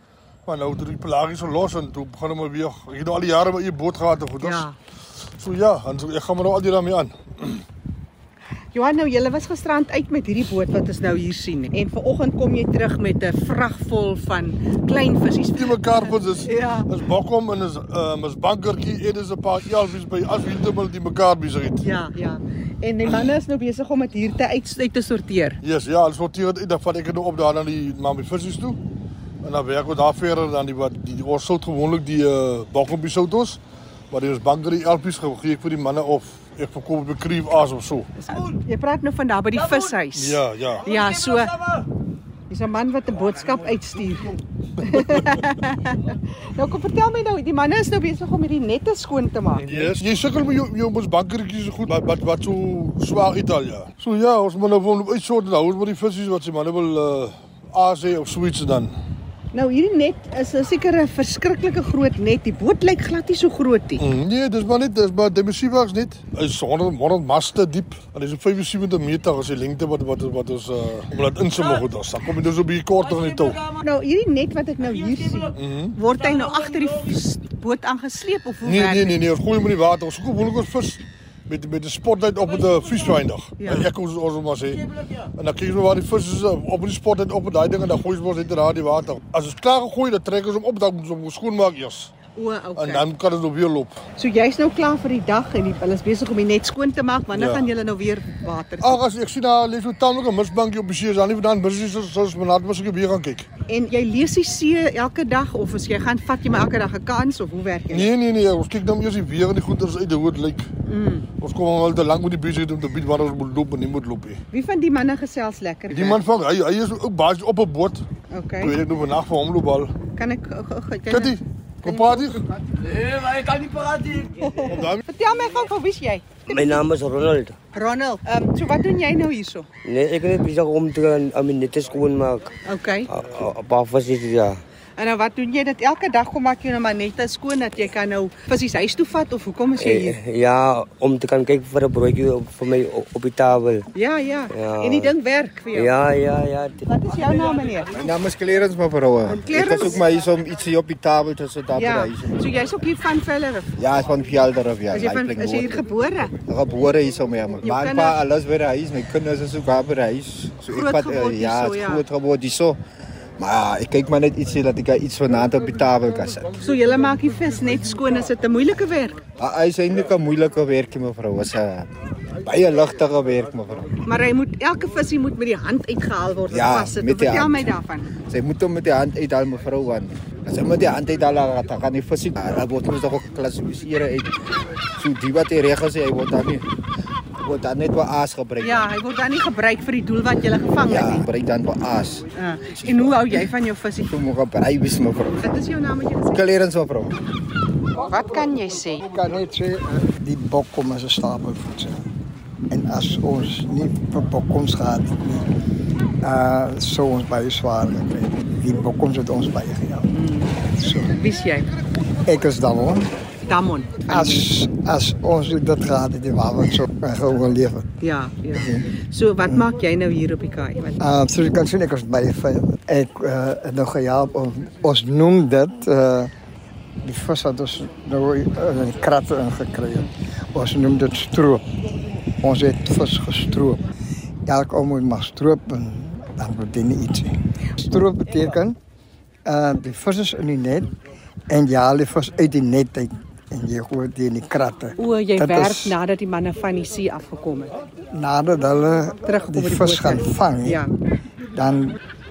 Maar nou het ek pelagies gelos en toe begin hom maar weer. Ek het nou al die jare met 'n boot gehad en goeders. Ja. So ja, en so, ek gaan maar nou al die daarmee aan. Johan nou jy was gisterand uit met hierdie boot wat ons nou hier sien en vanoggend kom jy terug met 'n vrag vol van klein visse. Die mekaar vir is Ja. is bokkom en is ehm is bankertjie en is 'n paar elfies by as wie dubbel die mekaar besig het. Ja, ja. En die manne is nou besig om dit hier te uit, uit te sorteer. Yes, ja, ons sorteer dit uit, dan vat ek dit nou op daar na die na my visse toe. En dan werk ons daar verder dan die wat die, die ons sout gewoonlik die uh, bokkompie soutos. Maar die is banker die elfies gegee ek vir die manne of ek verkoop by Kreef Aas of so. Jy praat nou van daar by die vishuis. Ja, ja. Ja, so. Dis 'n man wat 'n boodskap uitstuur. nou kom vertel my nou, die manne is nou besig om hierdie nette skoon te maak. Yes. Jy sukkel met jou jou mos bankertjies so goed wat wat wat so swaar Italië. So ja, ons moet nou van uitsort nou, ons moet die visse wat se manne wil uh, aas hê of Switse dan. Nou hierdie net is 'n sekere verskriklike groot net. Die boot lyk glad nie so groot nie. Mm, Nee, dis maar net, dis maar dimensiewags net. Hy's 100 100 maste diep. En dis op 75 meter as die lengte wat wat wat ons uh wat insimmer goed ons. Dan kom jy dus op hier korter in die tou. Nou hierdie net wat ek nou hier sien, word hy nou agter die s- boot aangesleep of hoe Nee, werk nee, dit? nee, nee, ons gooi hom in die water. Ons koop hoekom ons vis met met 'n spotlight op met 'n visveindag. Ja. Ja. En ek ons ons maar sê. En dan kyk ons waar die vis is uh, op die spotlight op en daai ding en dan gooi ons mos net in daardie water. As ons klaar gegooi, dan trek ons hom op, dan moet ons hom skoon maak eers. O, En okay. dan kan ons op weer loop. So jy's nou klaar vir die dag en die, hulle is besig om die net skoon te maak. Wanneer Ja. gaan julle nou weer water? sit? Ag, as ek sien daar lê so tamelike misbankie op die see, is dan nie vandaan busse soos ons maar laat mos ek weer gaan kyk. En jy lees die see elke dag of as jy gaan vat jy maar elke dag 'n kans of hoe werk dit? Nee nee nee, ons kyk dan eers die weer en die goeders uit hoe dit lyk. Mm. Ons kom al te lank met die besig om te bied waar ons moet loop en nie moet loop nie. Wie van die manne gesels lekker? Die man van hy hy is ook basies op 'n boot. Ek weet Okay. ek nog vandag vir hom loop al. Kan ek o- o- o- kan Kitty, ek- kom praat hier. Nee, maar ik kan niet praten. hier. Kom dan. Vertel my gou, gou, wie's jy? Mijn naam is Ronald. Ronald. Ehm, um, so wat doen jy nou hierso? Nee, ik ben bezig om te gaan aan mijn netten schoonmaken. Okay. A- a- Een paar visjes, ja. En nou wat doen jy dit elke dag kom maak jy nou maar net skoon dat jy kan nou visse huis toe vat of hoekom is jy hier? Eh, Ja, om te gaan kijken voor een broodje op- voor mij o- op die tafel. Ja, ja. Ja. En die ding werk vir jou. Ja, ja, ja. Wat is jou naam meneer? Mijn naam Ja, is Clarence Mavaroa. Ik Clarence. was ook maar eens om iets hier op die tafel te zetten. Ja. Ja, So jy's ook hier van Veller. ja is van Fjallderhof, ja. Is jy van Ik is jy hier gebore? geboren is om ja. Je Maar een kinderen- paar alles bij de huis. Mijn kinderen zijn ook daar bij de huis. Zo, Groot wat, eh, geworden hier ja, zo, het is ja. groot geworden is zo. Maar ja, ik kijk maar net iets hier dat ik daar iets van naad op die tafel kan zetten. So jy maak die vis net skoon as dit 'n moeilike werk. Ah, Hij is eigenlijk een moeilijke werk, mevrouw. Het is een baie luchtige werk, mevrouw. Maar hy moet elke visie moet met die hand uitgehaal word en Ja, vassit. met die Vertel hand. my daarvan. Zij moet hem met de hand uithalen, mevrouw. Want als hij met de hand uithalen gaat, dan gaan die vissen. Hij wordt ons toch ook klassificeren. uit. Zo die wat hij regels, hij wordt dan niet. Wordt dan net wel aas gebruikt. Ja, hy word dan nie gebruik vir die doel wat jy gevang het Ja, nie. gebruik dan wel aas. Ja. En hoe hou jy van jou visie? Zo moet gebruikt is, mevrouw. Wat is jou naam wat jy gesê? Klerens, mevrouw. het? Wat kan jy sê? Ik kan niet zeggen, eh, die bok komt als een stapelvoet. zijn. En als ons niet voor bokkomst gaat, eh zo ons bij je zwaar gekregen. Die bokkomst heeft ons bij je gehaald. Zo. Wie's jy? Ik is dan hoor. Damon. Als, als ons ook dat gaat, dan waren we zo en gewoon leven. Ja, ja. So wat maak jy nou hier op die kaai? Want Eh, zoals je kan zien, ik was bij je veel. Ik eh, heb nog gejaagd, of- ons noemt dat. eh, die vis had ons nou in een krat gekregen. Ons noemt het stroop. Ons heeft vis gestroop. Elk oom moet maar stropen, dan betekent iets. Stroop betekent, eh, die vis is in die net en je haalt die vis uit die net uit. En je gooit die in die kratten. o, jy Dat werk is- nadat die manne van die see afgekom het. nadat hulle Terug op die die vis boot gaan uit. vang, Ja. dan